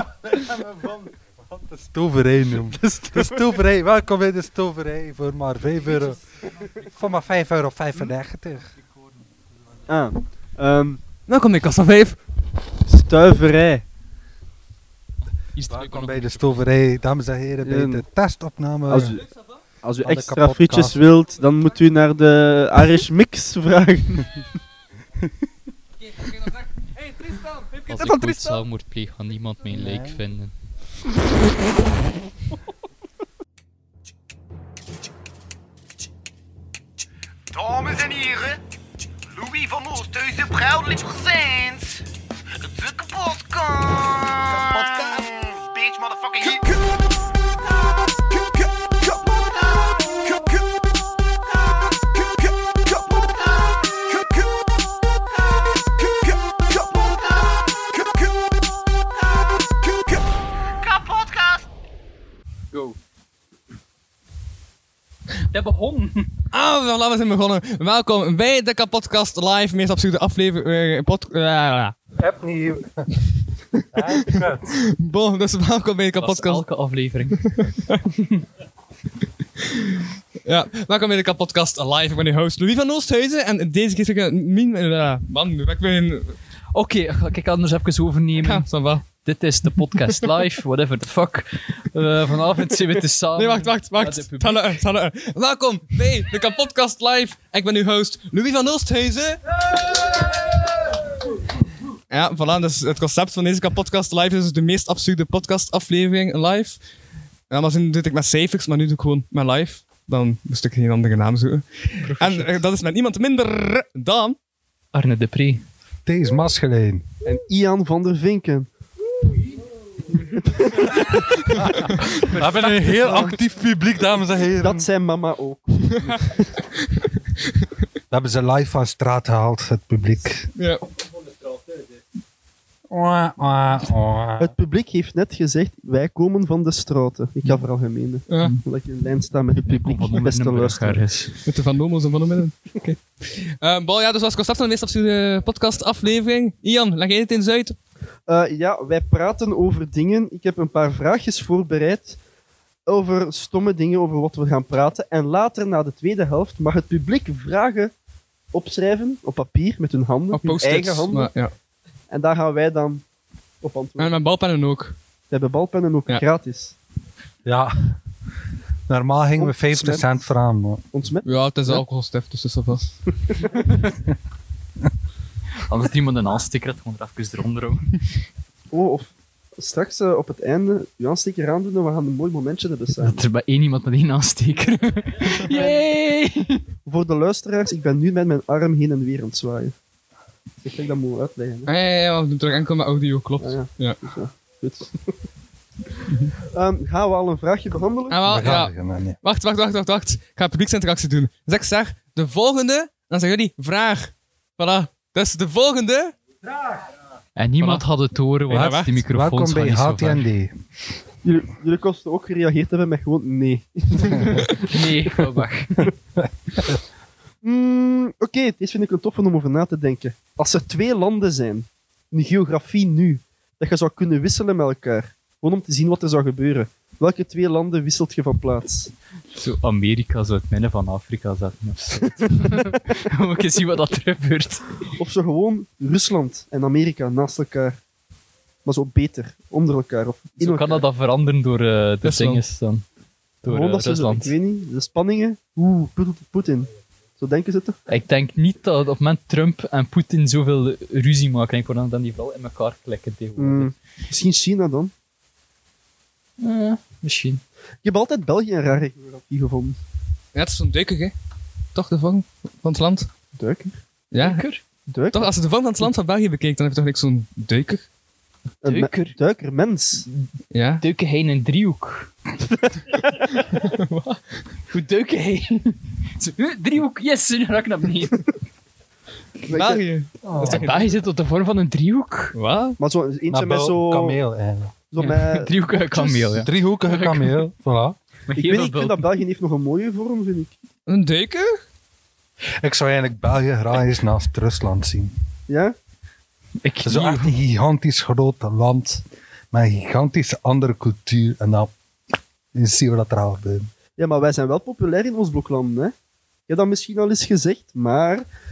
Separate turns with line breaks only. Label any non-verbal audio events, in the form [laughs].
van, van de stoverij noemt. De stoverij, welkom bij de stoverij voor maar 5 euro. Voor maar 5,95 euro.
Ah, ehm,
Dan Nou, kom ik kassa 5.
stuiverij.
Welkom bij de stoverij, dames en heren, bij
Ehm,
de testopname.
Als u, als u
Van de
extra
kapotkast.
frietjes wilt, dan moet u naar de Irish Mix vragen.
Hey Tristan, heb je het
Als ik
van
ooit
Tristan?
zelfmoord pleeg, gaat niemand mijn
Nee.
lijk vinden.
Dames en heren, Louis van Oosthuizen proudly presents de kapotkast. Podcast. Bitch, motherfucking hit. Kapotkast.
Dat begon. Ah, voilà, we zijn begonnen. Welkom bij de kapotkast live, meest absurde aflevering. pod- eh,
heb niet.
bon, dus welkom bij de kapotkast.
elke aflevering.
Ja, welkom bij de kapotkast live. Ik ben uw host Louis van Oosthuizen en deze keer zit ik een min. eh, Man, nu ben ik weer een.
[laughs] Oké, ga ik anders even overnemen.
Ja, ça va.
Dit is de podcast live, whatever the fuck. Eh, vanavond zijn we te samen.
Nee, wacht, wacht,
Met het
wacht.
publiek.
Talle, talle. Welkom bij de kapotkast live. Ik ben uw host Louis van Oosthuizen. Ja, voilà, dus het concept van deze kapotkast live is dus de meest absurde podcast aflevering live. Ja, maar toen deed ik met cijfers, maar nu doe ik gewoon met live. Dan moest ik geen andere naam zoeken. En eh, dat is met niemand minder dan...
Arne Depree.
Deze masgeleen.
En Ian van der Vinken.
We hebben een heel actief publiek, dames en heren.
Dat zijn mama ook.
We hebben ze live van straat gehaald, het publiek.
Ja.
Wah, wah, wah.
Het publiek heeft net gezegd, wij komen van de straten. Ik ga vooral gemeen.
Ja.
Omdat je in lijn staat met het publiek. Beste luisteren.
Met de Van Nomos en Van Omidden. Oké. Eh, bon, ja, dus was het concept van de meest absurde podcast aflevering. Ian, leg jij het eens uit?
Eh, ja, wij praten over dingen. Ik heb een paar vraagjes voorbereid over stomme dingen, over wat we gaan praten. En later, na de tweede helft, mag het publiek vragen opschrijven op papier met hun handen,
Of
hun
post-its?
eigen handen.
Maar, ja.
En daar gaan wij dan op
En
antwoorden.
mijn balpennen ook.
We hebben balpennen ook
Ja.
gratis.
Ja. Normaal gingen we 50 cent vragen, maar...
Ons met.
Ja, het is
Ja.
alcoholstift, dus dat is alvast.
Anders iemand een aanstikker had, gewoon er even eronder houden.
Oh, of straks eh, op het einde uw aansteker aandoen en we gaan een mooi momentje hebben samen.
Dat er bij één iemand met één aansteker. Yay!
Voor de luisteraars, ik ben nu met mijn arm heen en weer aan het zwaaien. Ik denk dat moet uitleggen. hè.
Ja, ja, ja, we doen terug enkel met audio, klopt.
Ah, ja.
ja.
Goed. [laughs] Ehm, gaan we al een vraagje
Ah.
behandelen?
En Ah, wel,
We gaan
ja.
er geen- nee.
Wacht, wacht, wacht, wacht, wacht. Ik ga publieksinteractie doen. Dus ik zeg de volgende, dan zeggen jullie vraag. Voilà. Dus de volgende.
En niemand
Voilà.
had het horen, want
Ja,
die
wacht.
die
Welkom
microfoons
bij
gaan niet zo ver.
HTND.
Jullie, jullie kosten ook gereageerd hebben met gewoon nee.
[laughs] Nee, ga weg.
Mm, Oké, dit vind ik een toffe om over na te denken. Als er twee landen zijn, een geografie nu, dat je zou kunnen wisselen met elkaar, gewoon om te zien wat er zou gebeuren. Welke twee landen wisselt je van plaats?
Zo Amerika zo het midden van Afrika zetten of zo. [laughs] Moet je zien wat dat er gebeurt.
Of zo gewoon Rusland en Amerika naast elkaar. Maar zo beter, onder elkaar of in
Zo
elkaar.
kan dat dan veranderen door eh de
Rusland.
dinges dan. Door
Gewoon
eh,
dat ze, zo- ik
Rusland.
weet niet, de spanningen. Oeh, Poet- Poetin. Zo denken ze toch?
Ik denk niet dat op het moment Trump en Poetin zoveel ruzie maken. Ik hoor dan dat die wel in elkaar klikken tegenwoordig.
Mm, Misschien China dan. Mm.
Eh, misschien.
Ik heb altijd België een rare geografie gevonden.
Ja, het is zo'n duiker, hè? Toch de vang van het land?
Duiker.
Ja.
Duiker?
Duiker.
Toch, als je de vang van het land van België bekijkt, dan heb je toch niks zo'n duiker?
Een me-
Duiker.
duikermens.
Ja.
Duiken hij in een
[laughs]
driehoek? Wat? Hoe duiken hij? Zo, eh, driehoek, yes, nu raak ik naar
[laughs]
beneden.
België.
Oh.
En daar zit tot de vorm van een driehoek.
Wat?
Maar zo, eentje met zo...
Kameel, eigenlijk.
zo
[laughs]
met,
Driehoekige kameel, eh, ja.
Driehoekige kameel, voilà.
ik, weet, niet, ik vind dat België heeft nog een mooie vorm, vind ik.
Een duiker?
Ik zou eigenlijk België graag eens naast Rusland zien.
Ja?
Ik
Het is echt een gigantisch groot land met een gigantische andere cultuur. En dan dan zien we dat er al gebeurt.
Ja, maar wij zijn wel populair in ons blokland, hè? Je hebt dat misschien al eens gezegd, maar